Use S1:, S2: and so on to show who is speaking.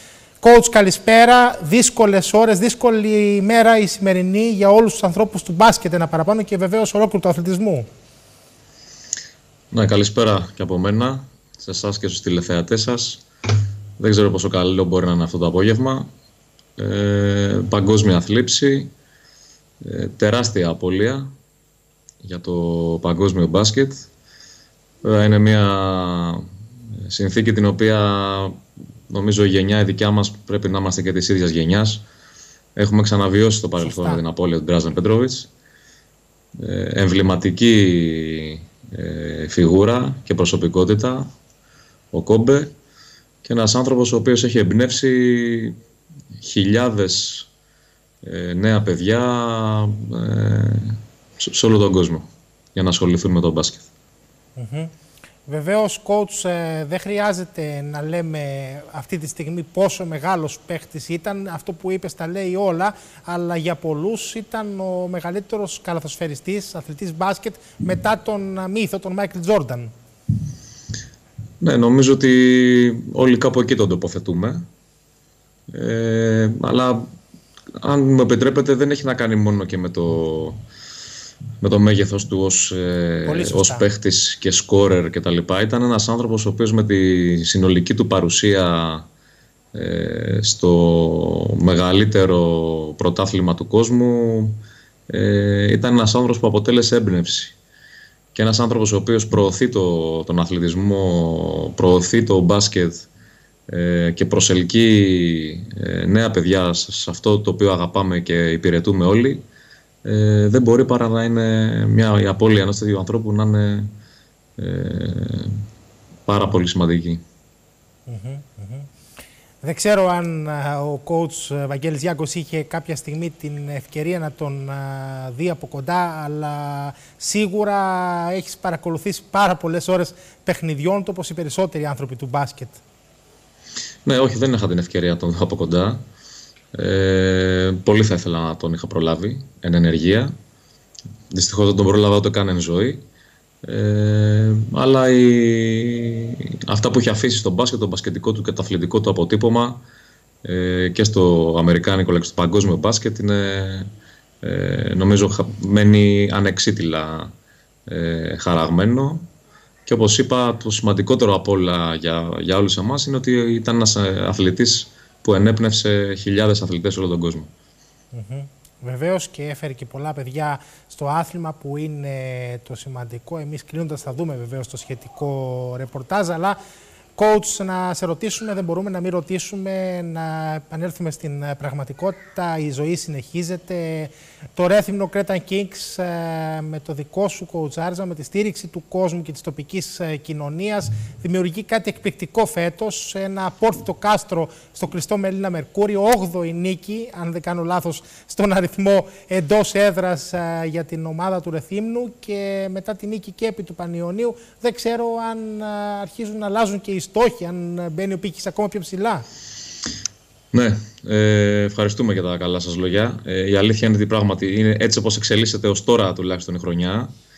S1: Coach, καλησπέρα. Δύσκολες ώρες, δύσκολη ημέρα η σημερινή για όλους τους ανθρώπους του μπάσκετ ένα παραπάνω και βεβαίως ολόκληρου του αθλητισμού.
S2: Ναι, καλησπέρα και από μένα, σε εσάς και στους τηλεθεατές σας. Δεν ξέρω πόσο καλό μπορεί να είναι αυτό το απόγευμα. Ε, παγκόσμια θλίψη, ε, τεράστια απώλεια για το παγκόσμιο μπάσκετ. είναι μια συνθήκη την οποία νομίζω η γενιά η δικιά μας πρέπει να είμαστε και της ίδιας γενιάς. Έχουμε ξαναβιώσει το παρελθόν με την απώλεια του Ντράζαν Πετρόβιτς. Ε, εμβληματική ε, φιγούρα και προσωπικότητα ο Κόμπε και ένας άνθρωπος ο οποίος έχει εμπνεύσει χιλιάδες ε, νέα παιδιά ε, σε όλο τον κόσμο για να ασχοληθούν με τον μπάσκετ.
S1: Βεβαίως, coach, ε, δεν χρειάζεται να λέμε αυτή τη στιγμή πόσο μεγάλος παίχτης ήταν. Αυτό που είπες τα λέει όλα, αλλά για πολλούς ήταν ο μεγαλύτερος καλαθοσφαιριστής, αθλητής μπάσκετ, μετά τον μύθο, τον Μάικλ Τζόρνταν.
S2: Ναι, νομίζω ότι όλοι κάπου εκεί τον τοποθετούμε. Ε, αλλά αν μου επιτρέπετε δεν έχει να κάνει μόνο και με το με το μέγεθος του ως, ε, ως παίχτης και σκόρερ και τα λοιπά. Ήταν ένας άνθρωπος ο οποίος με τη συνολική του παρουσία ε, στο μεγαλύτερο πρωτάθλημα του κόσμου ε, ήταν ένας άνθρωπος που αποτέλεσε έμπνευση. Και ένας άνθρωπος ο οποίος προωθεί το, τον αθλητισμό, προωθεί το μπάσκετ ε, και προσελκύει ε, νέα παιδιά σε αυτό το οποίο αγαπάμε και υπηρετούμε όλοι ε, δεν μπορεί παρά να είναι μια, η απώλεια ενός τέτοιου ανθρώπου να είναι ε, πάρα πολύ σημαντική.
S1: Δεν ξέρω αν ο coach Βαγγέλης Γιάγκος είχε κάποια στιγμή την ευκαιρία να τον δει από κοντά, αλλά σίγουρα έχεις παρακολουθήσει πάρα πολλές ώρες παιχνιδιών, το όπως οι περισσότεροι άνθρωποι του μπάσκετ.
S2: Ναι, όχι, δεν είχα την ευκαιρία να τον δω από κοντά. Ε, πολύ θα ήθελα να τον είχα προλάβει εν ενεργεία. Δυστυχώς δεν τον πρόλαβα ούτε καν εν ζωή. Ε, αλλά η... αυτά που έχει αφήσει στο μπάσκετ, το μπασκετικό του και το αθλητικό του αποτύπωμα ε, και στο αμερικάνικο αλλά και στο παγκόσμιο μπάσκετ είναι ε, νομίζω μένει ανεξίτηλα ε, χαραγμένο και όπως είπα το σημαντικότερο από όλα για, για όλους εμάς είναι ότι ήταν ένας ε, αθλητής που ενέπνευσε χιλιάδες αθλητές σε όλο τον κόσμο.
S1: Mm Βεβαίως και έφερε και πολλά παιδιά στο άθλημα που είναι το σημαντικό. Εμείς κλείνοντας θα δούμε βεβαίως το σχετικό ρεπορτάζ, αλλά Coach, να σε ρωτήσουμε, δεν μπορούμε να μην ρωτήσουμε, να επανέλθουμε στην ε, πραγματικότητα. Η ζωή συνεχίζεται. Το Ρέθυμνο Cretan Kings ε, με το δικό σου coach με τη στήριξη του κόσμου και της τοπικής ε, κοινωνίας, δημιουργεί κάτι εκπληκτικό φέτος. Ένα απόρθητο κάστρο στο κλειστό Μελίνα Μερκούριο, 8η νίκη, αν δεν κάνω λάθος, στον αριθμό εντός έδρας για την ομάδα του Ρεθύμνου και μετά την νίκη και επί του Πανιωνίου. Δεν ξέρω αν αρχίζουν να αλλάζουν και οι στόχοι, αν μπαίνει ο πύχης ακόμα πιο ψηλά.
S2: Ναι, ε, ευχαριστούμε για τα καλά σας λόγια. Ε, η αλήθεια είναι ότι πράγματι είναι έτσι όπως εξελίσσεται ως τώρα τουλάχιστον η χρονιά.